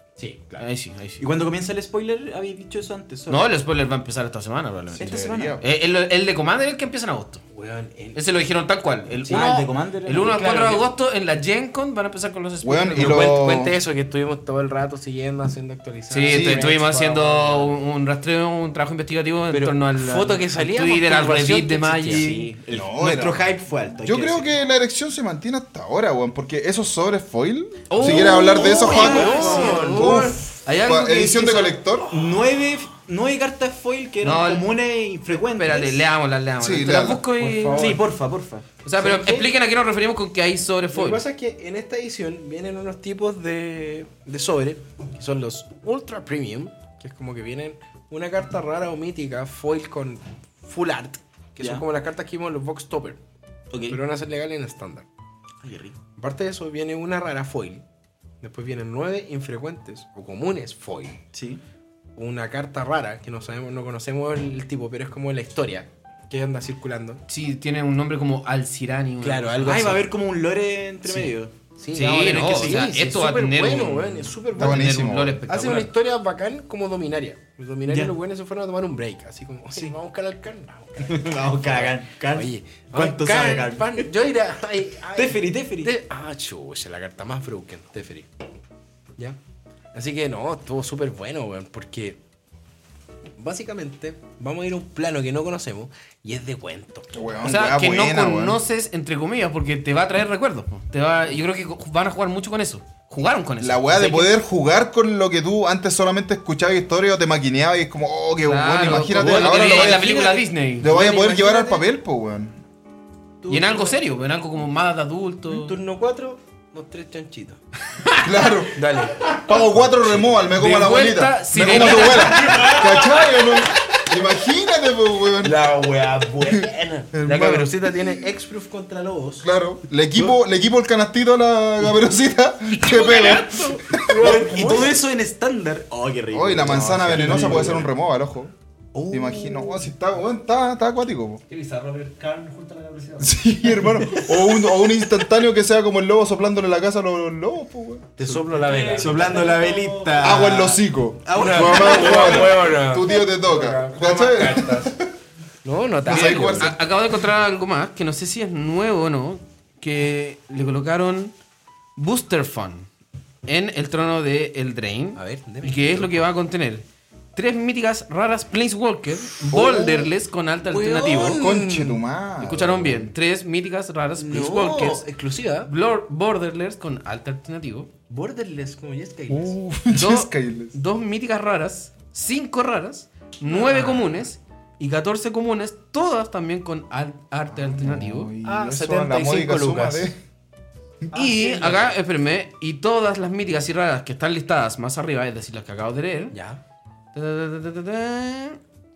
Sí, claro. Ahí sí, ahí sí. Y cuando comienza el spoiler, habéis dicho eso antes. solo. No, el spoiler va a empezar esta semana, probablemente. Esta semana. Eh, El, el de Commander es el que empieza en agosto. Ese lo dijeron tal cual. El Sí, 1 Ah, el de Commander el era- 1 al claro, 4 de yo- agosto en la Gen Con van a empezar con los spoilers. Weón, y Pero cuen- lo- Cuente eso, que estuvimos todo el rato siguiendo, haciendo actualizaciones. Sí, sí, te- estuvimos Expo, haciendo un, un rastreo, un trabajo investigativo en Pero torno al foto que al salía, Twitter, al masturbación Reddit de que Magic. existía. Sí, el- No, nuestro era- hype fue alto. hay Yo creo decir. que la erección se mantiene hasta ahora, weón, porque esos sobres foil, Oh, si quieres hablar de esos oh, Juaco, oh, uf, Hay algo que- edición que de son- colector, Nueve, nueve cartas foil que eran No, el- comunes y frecuentes. Espérate, leámoslas, leámoslas. Sí, Te las léalas, busco y. Sí, porfa, porfa. O sea, pero ¿Sabes qué? expliquen a qué nos referimos con que hay sobre Lo que foil. pasa es que en esta edición vienen unos tipos de, de sobre, que son los Ultra Premium, que es como que vienen una carta rara o mítica, foil con full art, que Ya. son como las cartas que vimos en los box topper, Ok. pero van a ser legales en estándar. Ay, qué rico. Aparte de eso, viene una rara foil. Después vienen nueve infrecuentes o comunes foil. Sí. Una carta rara que no sabemos, no conocemos el tipo, pero es como la historia que anda circulando. Sí, tiene un nombre como Alcirani. una Claro, cosa. algo Ay, así. va a haber como un lore entre Sí. medio. Sí, Sí, vamos a tener no, que o seguir, sea, sí, es esto va a súper tener bueno, un, weón, es súper va a tener buenísimo, un lore weón. Hace una espectacular. historia bacán como Dominaria. Los Dominaria Ya. los buenos se fueron a tomar un break, así como, sí, Sí. vamos a buscar al can. vamos a buscar Vamos, cagan. al Can. can". Oye, ¿Cuánto ay, can, sabe Can? pan, yo irá. ay, ay, Teferi, Teferi. te- ah, chucha, la carta más broken, Teferi. ¿Ya? Así que no, estuvo súper bueno, weón, porque básicamente vamos a ir a un plano que no conocemos y es de cuentos. weón, O sea, weá que buena, no weón. conoces, entre comillas, porque te va a traer recuerdos. po. Te va, yo creo que ju- van a jugar mucho con eso. Jugaron con eso. La weá O sea de que- poder jugar con lo que tú antes solamente escuchabas historia o te maquineabas y es como, oh, qué Claro, bueno, imagínate, como lo que ahora veía lo en vas la a- película Disney. lo vas a poder llevar al Imagínate. papel, po, weón. Y en algo serio, en algo como más de adulto. Turno 4, los tres chanchitos. Claro. Dale. Pago cuatro removal, me como De a la vuelta, abuelita. Me sirena. como a tu abuela. ¿Cachai o no? Imagínate, pues, weón. La wea buena. La Hermano. caperucita tiene Exproof contra lobos. Claro. Le equipo, le equipo el canastito a la gaberosita. Qué pega. y todo eso en estándar. Oh, qué rico. Hoy la manzana No, qué venenosa rico, puede ser un weón. removal, ojo. Imagino, oh, si está, weón, está, está acuático. po. Qué bizarro ver Khan junto a la capacidad. Sí, hermano. O un, o un instantáneo que sea como el lobo soplándole en la casa a los, los lobos, pues, weón. Te soplo la vela. Soplando la velita. Agua en los hocico. Eh, Ah, Agua en Tu mamá, weón, huevona. Tu tío te toca. ¿Cachai? No, no No está. sabéis bien, jugar A- acabo de encontrar algo más que no sé si es nuevo o no. Que le colocaron Booster Fun en el trono de Eldraine. A ver, deme. Y que es lo que va a contener. Tres míticas raras Planeswalker, Boulderless con alta Oh, Weón. alternativa. Conche tu madre. Escucharon bien, tres míticas raras No, Planeswalkers, exclusiva. Blor- Borderless con alta alternativo, Borderless como ya Skyless. Uf, dos, Skyless. dos míticas raras, cinco raras, nueve Ah. comunes y 14 comunes, todas también con al- arte alternativo. Ay, Ah, eso a la 75 módica suma lucas. de- Ah, Y acá, espérenme, y todas las míticas y raras que están listadas más arriba, es decir, las que acabo de leer, Ya. Ta, ta, ta, ta, ta, ta.